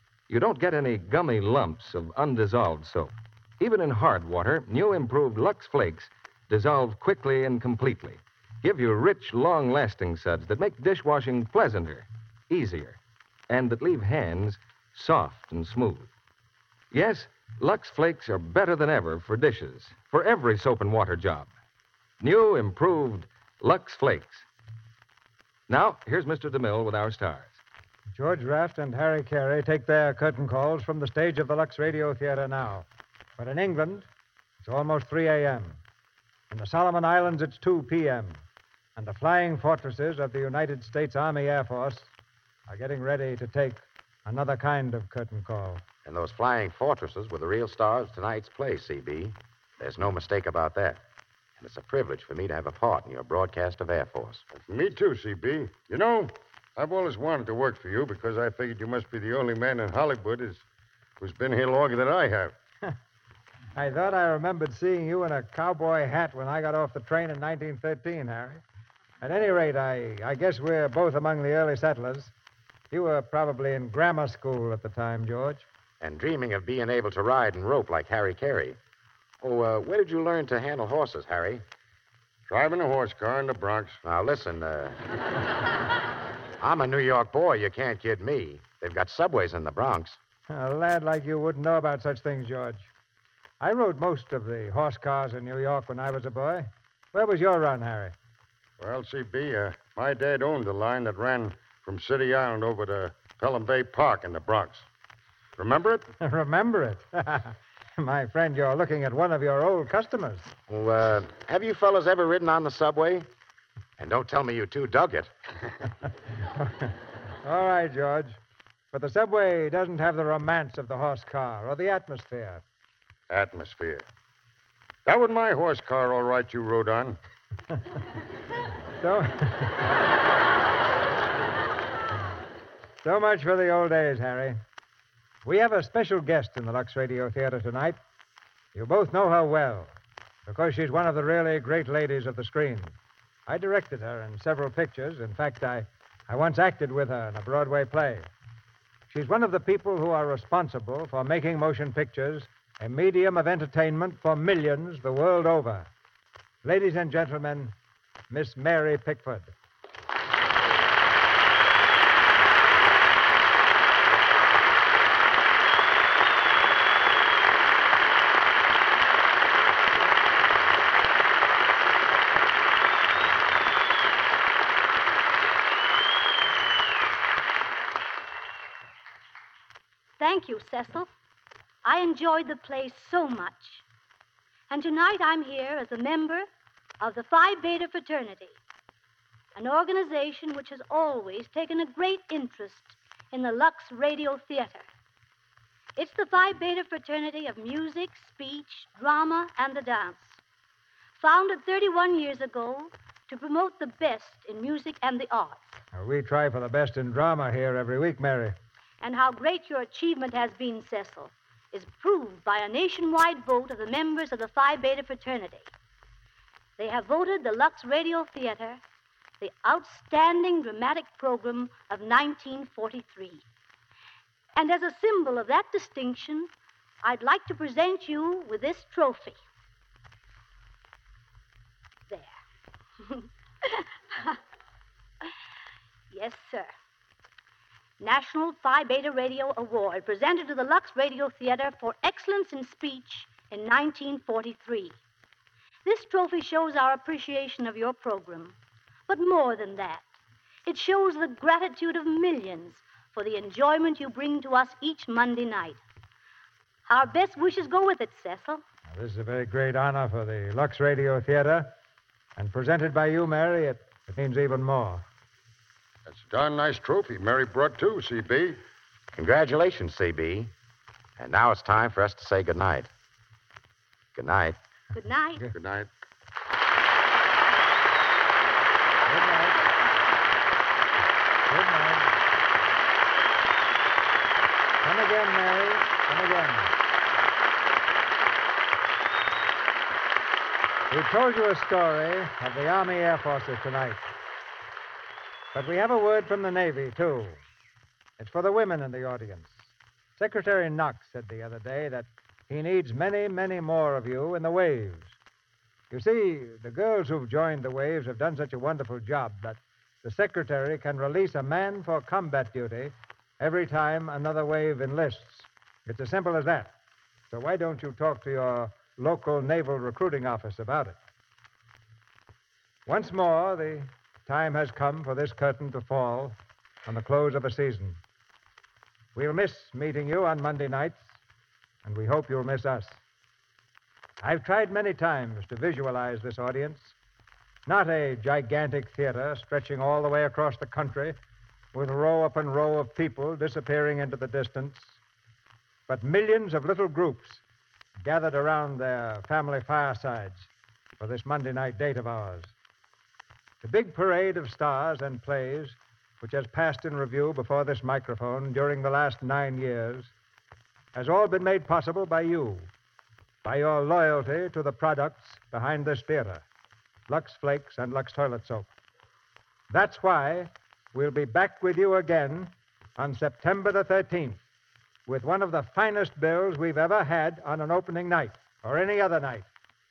You don't get any gummy lumps of undissolved soap. Even in hard water, new improved Lux flakes dissolve quickly and completely, give you rich, long lasting suds that make dishwashing pleasanter, easier, and that leave hands soft and smooth. Yes, Lux flakes are better than ever for dishes, for every soap and water job. New improved Lux flakes. Now, here's Mr. DeMille with our stars. George Raft and Harry Carey take their curtain calls from the stage of the Lux Radio Theater now. But in England, it's almost 3 a.m. In the Solomon Islands, it's 2 p.m. And the flying fortresses of the United States Army Air Force are getting ready to take another kind of curtain call. And those flying fortresses were the real stars of tonight's play, CB. There's no mistake about that. And it's a privilege for me to have a part in your broadcast of Air Force. Me too, CB. You know, I've always wanted to work for you because I figured you must be the only man in Hollywood is, who's been here longer than I have. I thought I remembered seeing you in a cowboy hat when I got off the train in 1913, Harry. At any rate, I, I guess we're both among the early settlers. You were probably in grammar school at the time, George. And dreaming of being able to ride and rope like Harry Carey. Oh, uh, where did you learn to handle horses, Harry? Driving a horse car in the Bronx. Now, listen, uh, I'm a New York boy. You can't kid me. They've got subways in the Bronx. A lad like you wouldn't know about such things, George. I rode most of the horse cars in New York when I was a boy. Where was your run, Harry? Well, CB, uh, my dad owned a line that ran from City Island over to Pelham Bay Park in the Bronx. Remember it? Remember it. My friend, you're looking at one of your old customers. Well, uh, have you fellas ever ridden on the subway? And don't tell me you two dug it. All right, George. But the subway doesn't have the romance of the horse car or the atmosphere. Atmosphere. That was my horse car, all right, you rode on. So. so much for the old days, Harry. We have a special guest in the Lux Radio Theater tonight. You both know her well because she's one of the really great ladies of the screen. I directed her in several pictures. In fact, I, I once acted with her in a Broadway play. She's one of the people who are responsible for making motion pictures a medium of entertainment for millions the world over. Ladies and gentlemen, Miss Mary Pickford. Thank you, Cecil. I enjoyed the play so much. And tonight I'm here as a member of the Phi Beta Fraternity, an organization which has always taken a great interest in the Lux Radio Theater. It's the Phi Beta fraternity of music, speech, drama, and the dance. Founded 31 years ago to promote the best in music and the arts. Now, We try for the best in drama here every week, Mary. And how great your achievement has been, Cecil, is proved by a nationwide vote of the members of the Phi Beta fraternity. They have voted the Lux Radio Theater the outstanding dramatic program of 1943. And as a symbol of that distinction, I'd like to present you with this trophy. There. yes, sir. National Phi Beta Radio Award presented to the Lux Radio Theater for excellence in speech in 1943. This trophy shows our appreciation of your program, but more than that, it shows the gratitude of millions for the enjoyment you bring to us each Monday night. Our best wishes go with it, Cecil. Now, this is a very great honor for the Lux Radio Theater. And presented by you, Mary, it, it means even more. That's a darn nice trophy Mary brought, too, CB. Congratulations, CB. And now it's time for us to say goodnight. Good night. Good night. Good night. Come again, Mary. Come again. We told you a story of the Army Air Forces tonight. But we have a word from the Navy, too. It's for the women in the audience. Secretary Knox said the other day that he needs many, many more of you in the waves. You see, the girls who've joined the waves have done such a wonderful job that the secretary can release a man for combat duty every time another wave enlists. It's as simple as that. So why don't you talk to your local naval recruiting office about it? Once more, the time has come for this curtain to fall on the close of a season. We'll miss meeting you on Monday nights, and we hope you'll miss us. I've tried many times to visualize this audience. Not a gigantic theater stretching all the way across the country with row upon row of people disappearing into the distance, but millions of little groups gathered around their family firesides for this Monday night date of ours. The big parade of stars and plays, which has passed in review before this microphone during the last nine years, has all been made possible by you, by your loyalty to the products behind this theater Lux Flakes and Lux Toilet Soap. That's why We'll be back with you again on September the 13th with one of the finest bills we've ever had on an opening night or any other night.